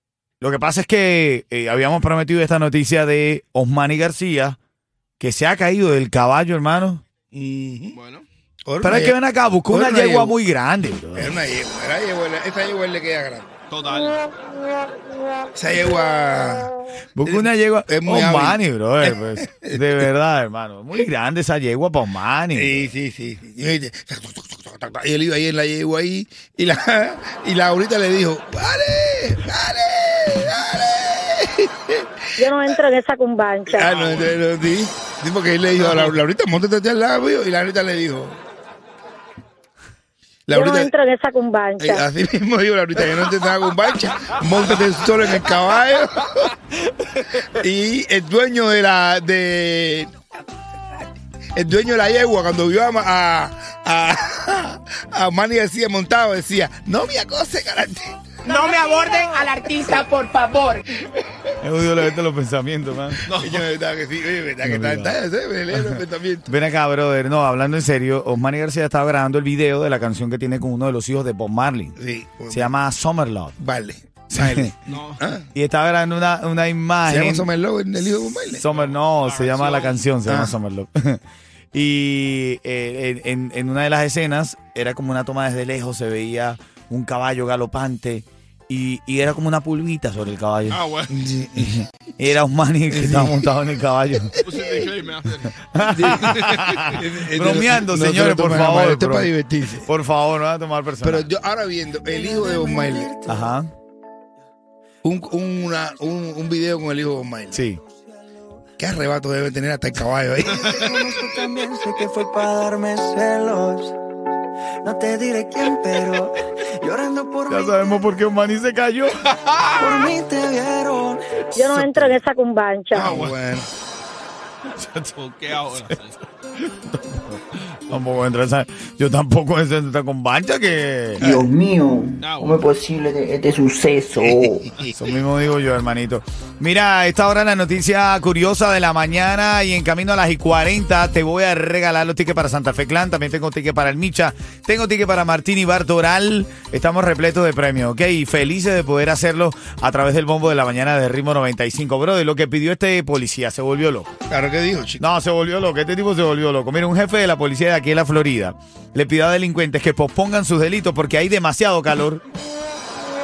Lo que pasa es que eh, habíamos prometido esta noticia de Osmani García, que se ha caído del caballo, hermano. Ujú. Bueno. Ahora Pero una es que yegua. ven acá, buscó Ahora una una yegua yegua. muy grande, bro. Era una yegua, era yegua, esta yegua le queda grande. Total. Esa yegua. Buscó una yegua. es muy Osmani, bro. eh, pues, de verdad, hermano. Muy grande esa yegua para Osmani. Sí, sí, sí. sí. Y oíste, y él iba ahí en la yegua ahí. Y la, y la ahorita le dijo: ¡Dale! ¡Dale! ¡Dale! Yo no entro en esa cumbancha. Ah, no, no, no, sí. Sí, porque él le dijo: La ahorita, montate al lado mío", Y la ahorita le dijo: Yo no Laurita- entro en esa Eh, cumbancha. Así mismo digo, ahorita que no te estaba con bancha, montate solo en el caballo. y el dueño de la de el dueño de la yegua cuando vio a Ma- a a, a Manny García montado decía, "No me acose, carante." No me aborden al artista, por favor. Es un la venta de los pensamientos, man. No, yo verdad que sí, oye, verdad que está está ese velero pensamiento. Ven acá, brother. No, hablando en serio, Osmani García estaba grabando el video de la canción que tiene con uno de los hijos de Bob Marley. Sí. pues, Se llama Summer Love. Vale. Vale. No. Ah, Y estaba grabando una, una Se llama imagen. Somerlo en el hijo de Baile. Summer, no, La se llama la canción, canción. se llama Ah. Summer Love. y eh, en, en- en una de las escenas era como una toma desde lejos, se veía un caballo galopante y, y era como una pulvita sobre el caballo. Ah, bueno. Y era un mani que estaba montado en el caballo. Puse el disclaimer, hacer. Bromeando, señores, por favor, Esto es bro. para divertirse. Por favor, no van a tomar personal. Pero yo ahora viendo el hijo de Osmael, Ajá. un, una- un, un video con el hijo de Bob Marley. Sí. ¿Qué arrebato debe tener hasta el caballo ahí? también sé que fue para darme celos. No te diré quién, pero llorando por mí, por qué Omani se cayó. por mí te vieron. Yo no entro en esa cumbancha. Ah, bueno. ¿Qué ahora? Tampoco entra esa- Yo tampoco entro en esta con bancha que. Dios mío, Ah, bueno. ¿cómo es posible este, este suceso? Eso mismo digo yo, hermanito. Mira, a esta hora la noticia curiosa de la mañana y en camino a las y 40 te voy a regalar los tickets para Santa Fe Clan. También tengo ticket para el Micha. Tengo ticket para Martín y Bartoral. Estamos repletos de premios, ¿ok? Y felices de poder hacerlo a través del bombo de la mañana de Ritmo 95. Bro, de lo que pidió este policía, se volvió loco. Claro, ¿qué dijo, chico? No, se volvió loco. Este tipo se volvió loco. Mira, un jefe de la policía de aquí en la Florida le pidió a delincuentes que pospongan sus delitos porque hay demasiado calor.